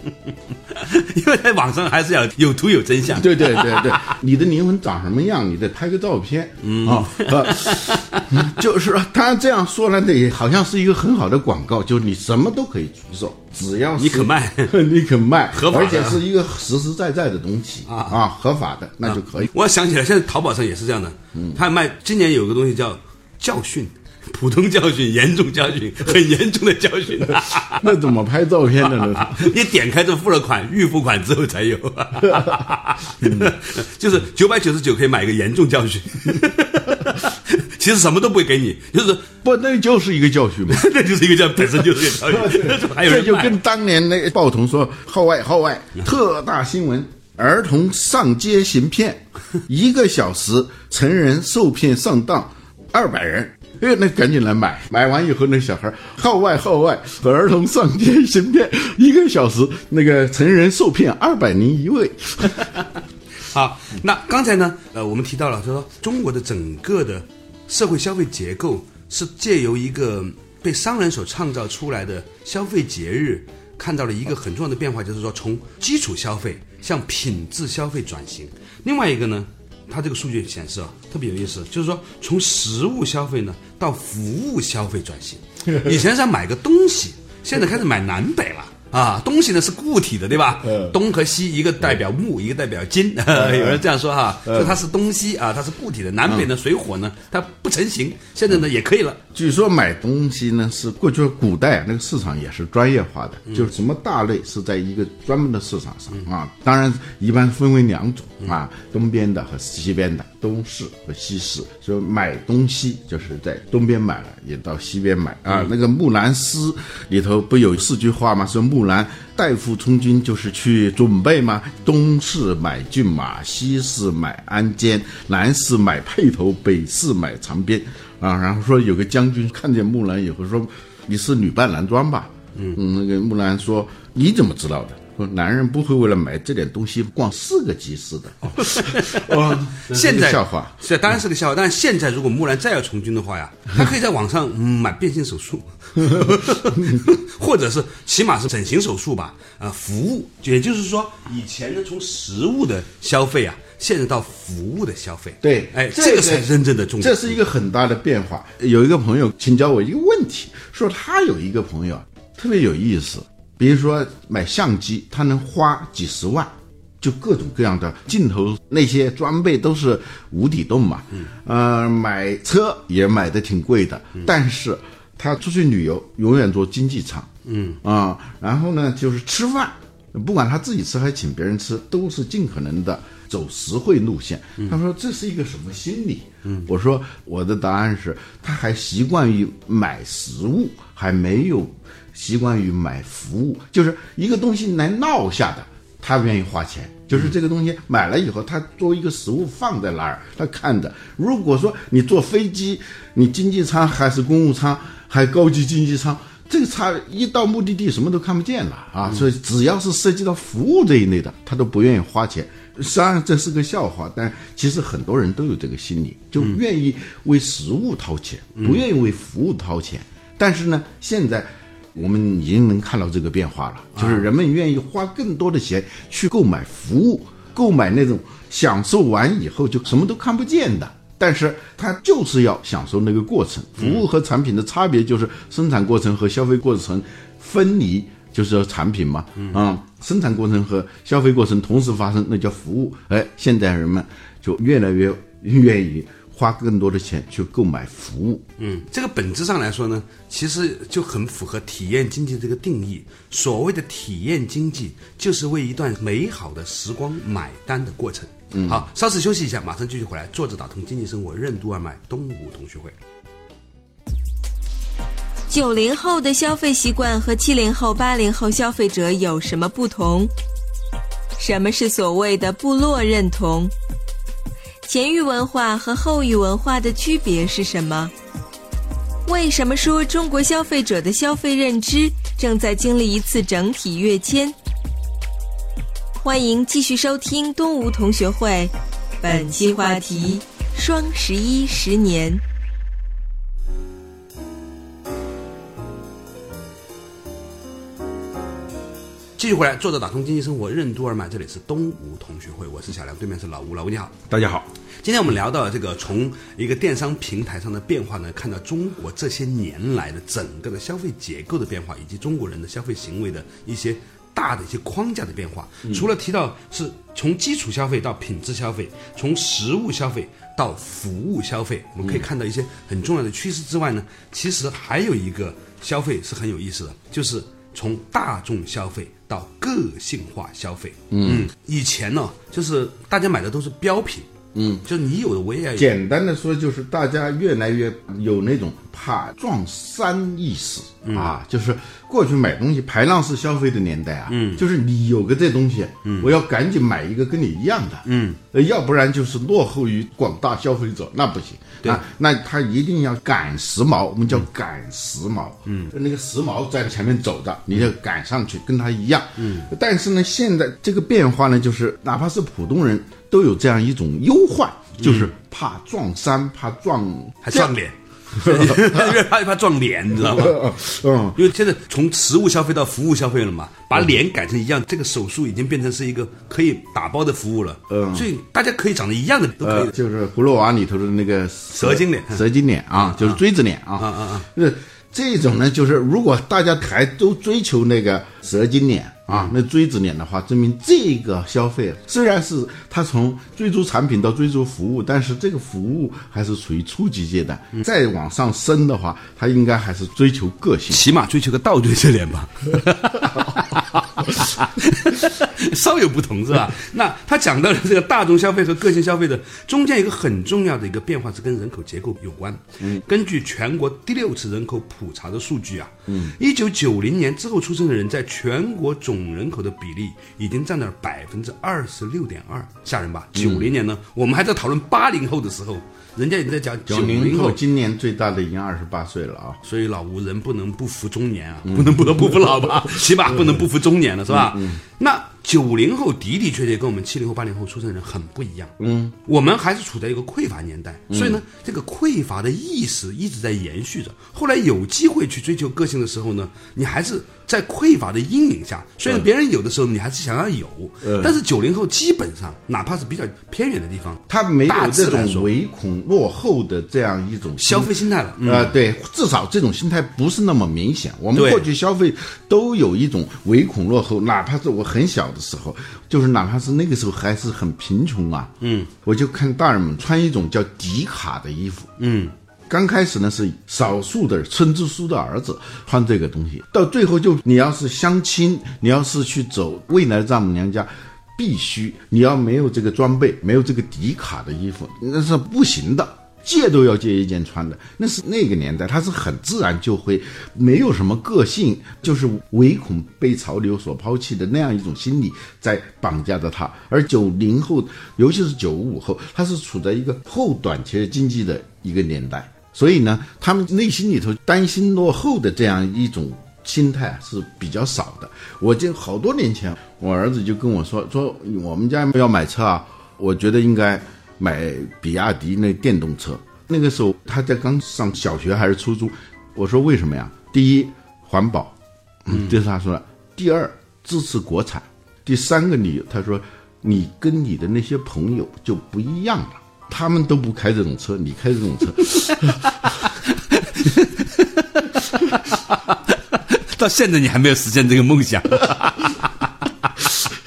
因为在网上还是要有图有真相。啊对对对对， 你的灵魂长什么样，你得拍个照片。嗯啊、呃 嗯就是说他这样说了，那好像是一个很好的广告，就是你什么都可以出售，只要是你可卖 你可卖，合法的而且是一个实实在在的东西啊啊，合法的那就可以。我想起来，现在淘宝上也是这样的，他卖今年有个东西叫教训， 普通教训、严重教 训、很严重的教训， 那怎么拍照片的呢？你点开这付了款，预付款之后才有，嗯 就是九百九十九可以买一个严重教训， 其实什么都不会给你，就是 不，那就是一个教训嘛。那就是一个教，本身就是一个教 训， 还有这人就卖跟当年那个报童说号外号外特大新闻，儿童上街行骗，一个小时成人受骗上当二百人。哎，那赶紧来买！买完以后，那小孩号外号外，和儿童上街行骗一个小时，那个成人受骗二百零一位。好，那刚才呢，呃，我们提到了说中国的整个的社会消费结构是借由一个被商人所创造出来的消费节日，看到了一个很重要的变化，就是说从基础消费向品质消费转型。另外一个呢，它这个数据显示啊，特别有意思，就是说从实物消费呢到服务消费转型。以前是买个东西，现在开始买南北了。啊，东西呢是固体的，对吧？嗯东和西，一个代表木，一个代表金。 有人这样说哈，嗯说它是东西啊，它是固体的。南北呢，水火呢，它不成形。现嗯在呢，也可以了。据说买东西呢是过去古代啊那个市场也是专业化的，就是什么大类是在一个专门的市场上、啊。当然，一般分为两种啊，东边的和西边的。东市和西市，所以买东西就是在东边买了，也到西边买啊。那个《木兰诗》里头不有四句话吗？说木兰代父从军，就是去准备吗？东市买骏马，西市买鞍鞯，南市买辔头，北市买长鞭啊。然后说有个将军看见木兰以后说：“你是女扮男装吧？”嗯，那个木兰说：“你怎么知道的？”说男人不会为了买这点东西逛四个集市的。哦， 现在笑话，这当然是个笑话。但是现在如果木兰再要从军的话呀，她可以在网上、嗯买变性手 术， 或者是起码是整形手术吧。啊，服务，也就是说，以前呢从食物的消费啊，现在到服务的消费。对，哎，这个才是真正的重点。这是一个很大的变化。有一个朋友请教我一个问题，说他有一个朋友特别有意思，比如说买相机，他能花几十万，就各种各样的镜头那些装备都是无底洞嘛。嗯，呃，买车也买的挺贵的，嗯但是他出去旅游永远坐经济舱。嗯啊、然后呢就是吃饭，不管他自己吃还是请别人吃，都是尽可能的走实惠路线。他说这是一个什么心理？嗯，我说我的答案是，他还习惯于买食物，还没有习惯于买服务，就是一个东西来闹下的，他愿意花钱。就是这个东西买了以后，他作为一个食物放在那儿，他看着。如果说你坐飞机，你经济舱还是公务舱，还高级经济舱，这个差一到目的地什么都看不见了啊！所以只要是涉及到服务这一类的，他都不愿意花钱。虽然这是个笑话，但其实很多人都有这个心理，就愿意为食物掏钱，不愿意为服务掏钱。但是呢，现在我们已经能看到这个变化了，就是人们愿意花更多的钱去购买服务，购买那种享受完以后就什么都看不见的。但是他就是要享受那个过程，服务和产品的差别就是生产过程和消费过程分离，就是说产品嘛，嗯，生产过程和消费过程同时发生，那叫服务。哎，现在人们就越来越愿意花更多的钱去购买服务，嗯，这个本质上来说呢，其实就很符合体验经济这个定义。所谓的体验经济，就是为一段美好的时光买单的过程。嗯，好，稍事休息一下，马上继续回来。坐着打通经济生活，任督二脉，东吴同学会。九零后的消费习惯和七零后、八零后消费者有什么不同？什么是所谓的部落认同？前域文化和后域文化的区别是什么？为什么说中国消费者的消费认知正在经历一次整体跃迁？欢迎继续收听东吴同学会，本期话题：双十一十年。继续回来，坐着打通经济生活，任督二脉，这里是东吴同学会，我是小梁，对面是老吴，老吴你好。大家好。今天我们聊到这个从一个电商平台上的变化呢，看到中国这些年来的整个的消费结构的变化，以及中国人的消费行为的一些大的一些框架的变化。除了提到是从基础消费到品质消费，从实物消费到服务消费，我们可以看到一些很重要的趋势之外呢，其实还有一个消费是很有意思的，就是从大众消费到个性化消费。嗯，以前呢，就是大家买的都是标品。嗯，就你有的我也要有，简单的说，就是大家越来越有那种怕撞衫意识、啊，就是过去买东西排浪式消费的年代啊，嗯，就是你有个这东西，嗯，我要赶紧买一个跟你一样的，嗯，要不然就是落后于广大消费者，那不行，那那他一定要赶时髦，我们叫赶时髦，嗯，那个时髦在前面走的，你要赶上去，跟他一样，嗯，但是呢，现在这个变化呢，就是哪怕是普通人。都有这样一种忧患，就是怕撞衫，怕撞，嗯还撞 脸，越怕越怕撞脸，你知道吗？ 嗯，因为现在从实物消费到服务消费了嘛，把脸改成一样，这个手术已经变成是一个可以打包的服务了。嗯，所以大家可以长得一样的都可以呃，。就是《葫芦娃》里头的那个蛇精脸蛇精脸啊，就是锥子脸啊，啊啊啊，这种呢，就是如果大家还都追求那个蛇精脸，啊，那追着脸的话，证明这个消费虽然是它从追逐产品到追逐服务，但是这个服务还是处于初级阶段。嗯再往上升的话，它应该还是追求个性。起码追求个倒对着脸吧， 稍有不同是吧？那他讲到了这个大众消费和个性消费的中间有一个很重要的一个变化是跟人口结构有关。嗯，根据全国第六次人口普查的数据啊，嗯，一九九零年之后出生的人在全国总人口的比例已经占到百分之二十六点二，吓人吧？九零年呢，我们还在讨论八零后的时候，人家已经在讲九九零零后后今年最大的已经二十八岁了啊，所以老吴人不能不服中年啊， 不能不能不服老吧， 起码不能不服中年了，是吧？那九零后的的确确跟我们七零后、八零后出生的人很不一样。嗯，我们还是处在一个匮乏年代，所以呢，这个匮乏的意识一直在延续着。后来有机会去追求个性的时候呢，你还是在匮乏的阴影下，虽然别人有的时候你还是想要有，但是九零后基本上哪怕是比较偏远的地方，他没有大致这来种说唯恐落后的这样一种消费心态了。嗯啊、对，至少这种心态不是那么明显。我们对过去消费都有一种唯恐落后，哪怕是我很小的时候，就是哪怕是那个时候还是很贫穷啊，嗯，我就看大人们穿一种叫迪卡的衣服，嗯。刚开始呢是少数的村支书的儿子穿这个东西，到最后就你要是相亲，你要是去走未来丈母娘家，必须你要没有这个装备，没有这个迪卡的衣服，那是不行的。借都要借一件穿的，那是那个年代，它是很自然就会没有什么个性，就是唯恐被潮流所抛弃的那样一种心理在绑架着他。而九零后，尤其是九五后，他是处在一个后短缺经济的一个年代，所以呢，他们内心里头担心落后的这样一种心态啊是比较少的。我记得好多年前，我儿子就跟我说说我们家要买车啊，我觉得应该买比亚迪那电动车。那个时候他在刚上小学还是初中，我说为什么呀？第一环保，嗯，这是他说的；第二支持国产；第三个理由，他说你跟你的那些朋友就不一样了。他们都不开这种车，你开这种车， 到现在你还没有实现这个梦想，